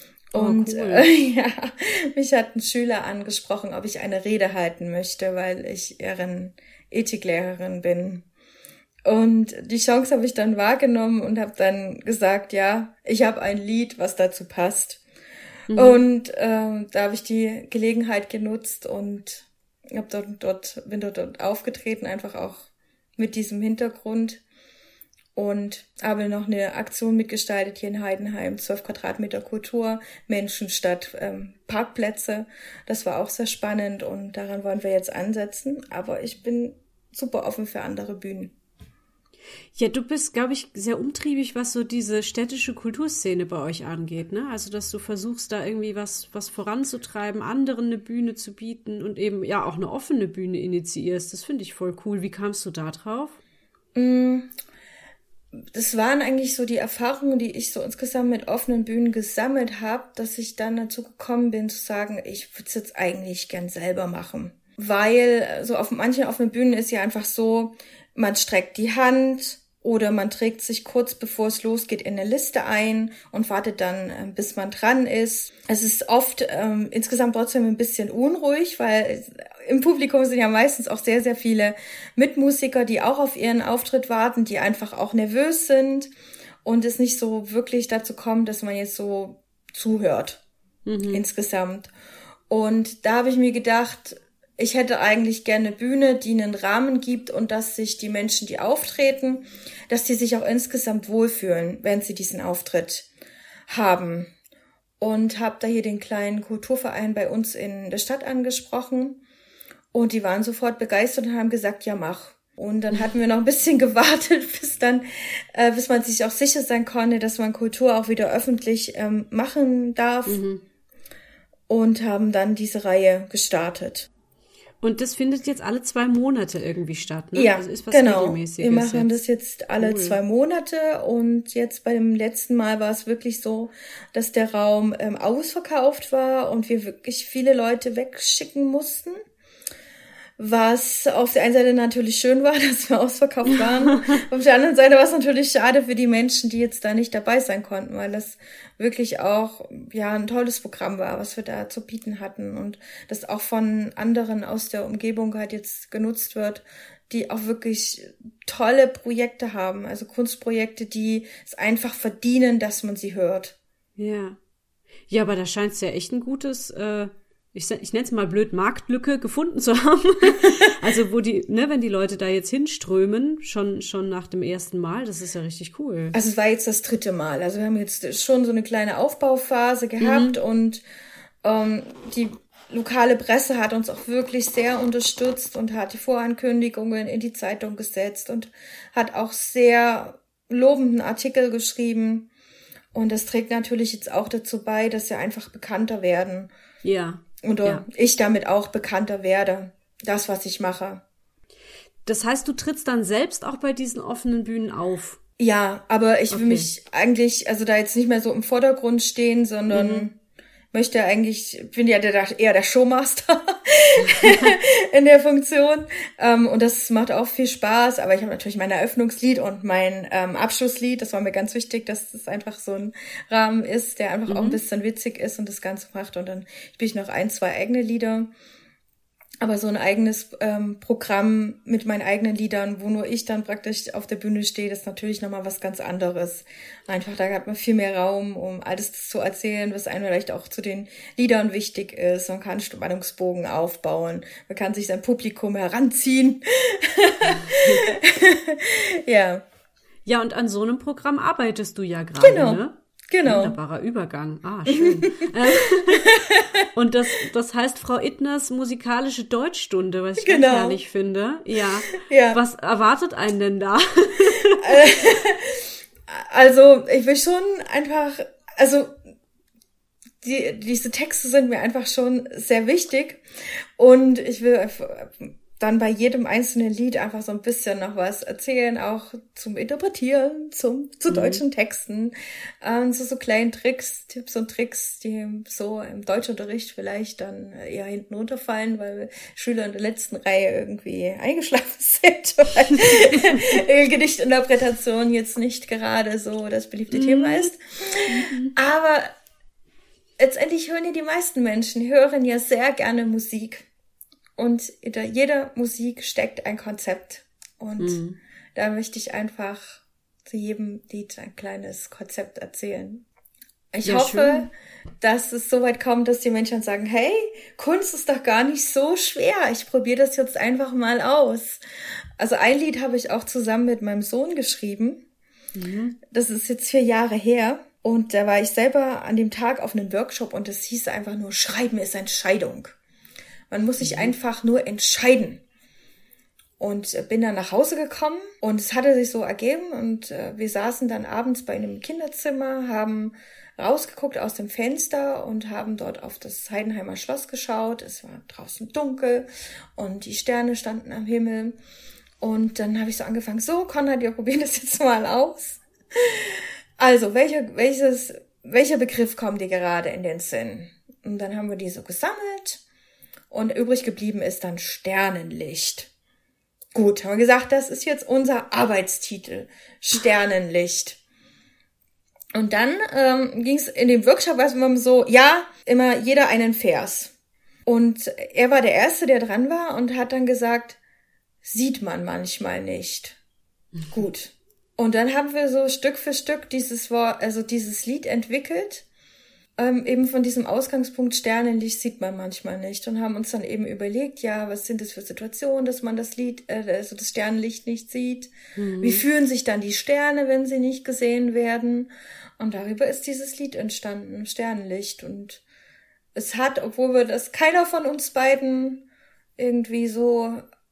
Oh, und cool. äh, ja, mich hat ein Schüler angesprochen, ob ich eine Rede halten möchte, weil ich ihren Ethiklehrerin bin. Und die Chance habe ich dann wahrgenommen und habe dann gesagt, ja, ich habe ein Lied, was dazu passt. Mhm. Und ähm, da habe ich die Gelegenheit genutzt und hab dort, dort, bin dort, dort aufgetreten, einfach auch mit diesem Hintergrund. Und habe noch eine Aktion mitgestaltet hier in Heidenheim, 12 Quadratmeter Kultur, Menschen statt ähm, Parkplätze. Das war auch sehr spannend und daran wollen wir jetzt ansetzen. Aber ich bin super offen für andere Bühnen. Ja, du bist, glaube ich, sehr umtriebig, was so diese städtische Kulturszene bei euch angeht, ne? Also, dass du versuchst, da irgendwie was, was voranzutreiben, anderen eine Bühne zu bieten und eben ja auch eine offene Bühne initiierst. Das finde ich voll cool. Wie kamst du da drauf? Mm, das waren eigentlich so die Erfahrungen, die ich so insgesamt mit offenen Bühnen gesammelt habe, dass ich dann dazu gekommen bin zu sagen, ich würde es jetzt eigentlich gern selber machen. Weil so auf manchen offenen Bühnen ist ja einfach so, man streckt die Hand oder man trägt sich kurz bevor es losgeht in eine Liste ein und wartet dann, äh, bis man dran ist. Es ist oft ähm, insgesamt trotzdem ein bisschen unruhig, weil im Publikum sind ja meistens auch sehr, sehr viele Mitmusiker, die auch auf ihren Auftritt warten, die einfach auch nervös sind und es nicht so wirklich dazu kommt, dass man jetzt so zuhört mhm. insgesamt. Und da habe ich mir gedacht, ich hätte eigentlich gerne Bühne, die einen Rahmen gibt und dass sich die Menschen, die auftreten, dass die sich auch insgesamt wohlfühlen, wenn sie diesen Auftritt haben. Und habe da hier den kleinen Kulturverein bei uns in der Stadt angesprochen und die waren sofort begeistert und haben gesagt, ja mach. Und dann hatten wir noch ein bisschen gewartet, bis dann, äh, bis man sich auch sicher sein konnte, dass man Kultur auch wieder öffentlich ähm, machen darf. Mhm. Und haben dann diese Reihe gestartet. Und das findet jetzt alle zwei Monate irgendwie statt, ne? Ja, also ist was genau. Wir machen jetzt. das jetzt alle cool. zwei Monate und jetzt beim letzten Mal war es wirklich so, dass der Raum ähm, ausverkauft war und wir wirklich viele Leute wegschicken mussten. Was auf der einen Seite natürlich schön war, dass wir ausverkauft waren. auf der anderen Seite war es natürlich schade für die Menschen, die jetzt da nicht dabei sein konnten, weil das wirklich auch ja ein tolles Programm war, was wir da zu bieten hatten und das auch von anderen aus der Umgebung halt jetzt genutzt wird, die auch wirklich tolle Projekte haben, also Kunstprojekte, die es einfach verdienen, dass man sie hört. Ja. Ja, aber da scheint es ja echt ein gutes äh, ich, ich nenne es mal blöd, Marktlücke gefunden zu haben. also wo die, ne, wenn die Leute da jetzt hinströmen, schon, schon nach dem ersten Mal, das ist ja richtig cool. Also es war jetzt das dritte Mal. Also wir haben jetzt schon so eine kleine Aufbauphase gehabt mhm. und ähm, die lokale Presse hat uns auch wirklich sehr unterstützt und hat die Vorankündigungen in die Zeitung gesetzt und hat auch sehr lobenden Artikel geschrieben. Und das trägt natürlich jetzt auch dazu bei, dass sie einfach bekannter werden. Ja. Und ja. ich damit auch bekannter werde. Das, was ich mache. Das heißt, du trittst dann selbst auch bei diesen offenen Bühnen auf? Ja, aber ich will okay. mich eigentlich, also da jetzt nicht mehr so im Vordergrund stehen, sondern mhm möchte eigentlich, bin ja der, eher der Showmaster in der Funktion. Ähm, und das macht auch viel Spaß. Aber ich habe natürlich mein Eröffnungslied und mein ähm, Abschlusslied. Das war mir ganz wichtig, dass das einfach so ein Rahmen ist, der einfach mhm. auch ein mhm. bisschen witzig ist und das Ganze macht. Und dann spiele ich noch ein, zwei eigene Lieder. Aber so ein eigenes ähm, Programm mit meinen eigenen Liedern, wo nur ich dann praktisch auf der Bühne stehe, ist natürlich nochmal was ganz anderes. Einfach, da hat man viel mehr Raum, um alles zu erzählen, was einem vielleicht auch zu den Liedern wichtig ist. Man kann Spannungsbogen aufbauen, man kann sich sein Publikum heranziehen. ja. Ja, und an so einem Programm arbeitest du ja gerade, genau. ne? Genau. Wunderbarer Übergang. Ah, schön. Äh, und das, das heißt Frau Ittners musikalische Deutschstunde, was ich genau. ganz herrlich finde. Ja. ja. Was erwartet einen denn da? also, ich will schon einfach, also, die, diese Texte sind mir einfach schon sehr wichtig und ich will dann bei jedem einzelnen Lied einfach so ein bisschen noch was erzählen, auch zum Interpretieren, zum, zu mhm. deutschen Texten, ähm, so, so kleinen Tricks, Tipps und Tricks, die so im Deutschunterricht vielleicht dann eher hinten runterfallen, weil Schüler in der letzten Reihe irgendwie eingeschlafen sind, weil Gedichtinterpretation jetzt nicht gerade so das beliebte mhm. Thema ist. Mhm. Aber letztendlich hören ja die meisten Menschen, hören ja sehr gerne Musik. Und hinter jeder Musik steckt ein Konzept. Und mhm. da möchte ich einfach zu jedem Lied ein kleines Konzept erzählen. Ich ja, hoffe, schön. dass es so weit kommt, dass die Menschen sagen, hey, Kunst ist doch gar nicht so schwer. Ich probiere das jetzt einfach mal aus. Also ein Lied habe ich auch zusammen mit meinem Sohn geschrieben. Mhm. Das ist jetzt vier Jahre her. Und da war ich selber an dem Tag auf einem Workshop und es hieß einfach nur, Schreiben ist Entscheidung. Man muss sich mhm. einfach nur entscheiden. Und äh, bin dann nach Hause gekommen und es hatte sich so ergeben und äh, wir saßen dann abends bei einem Kinderzimmer, haben rausgeguckt aus dem Fenster und haben dort auf das Heidenheimer Schloss geschaut. Es war draußen dunkel und die Sterne standen am Himmel. Und dann habe ich so angefangen, so, Konrad, wir probieren das jetzt mal aus. Also, welcher, welches, welcher Begriff kommt dir gerade in den Sinn? Und dann haben wir die so gesammelt und übrig geblieben ist dann Sternenlicht. Gut, haben wir gesagt, das ist jetzt unser Arbeitstitel. Sternenlicht. Und dann ähm, ging es in dem Workshop immer so, ja, immer jeder einen Vers. Und er war der Erste, der dran war und hat dann gesagt, sieht man manchmal nicht. Gut. Und dann haben wir so Stück für Stück dieses Wort, also dieses Lied entwickelt ähm, eben von diesem Ausgangspunkt Sternenlicht sieht man manchmal nicht und haben uns dann eben überlegt, ja, was sind das für Situationen, dass man das Lied, äh, also das Sternenlicht nicht sieht? Mhm. Wie fühlen sich dann die Sterne, wenn sie nicht gesehen werden? Und darüber ist dieses Lied entstanden, Sternenlicht. Und es hat, obwohl wir das keiner von uns beiden irgendwie so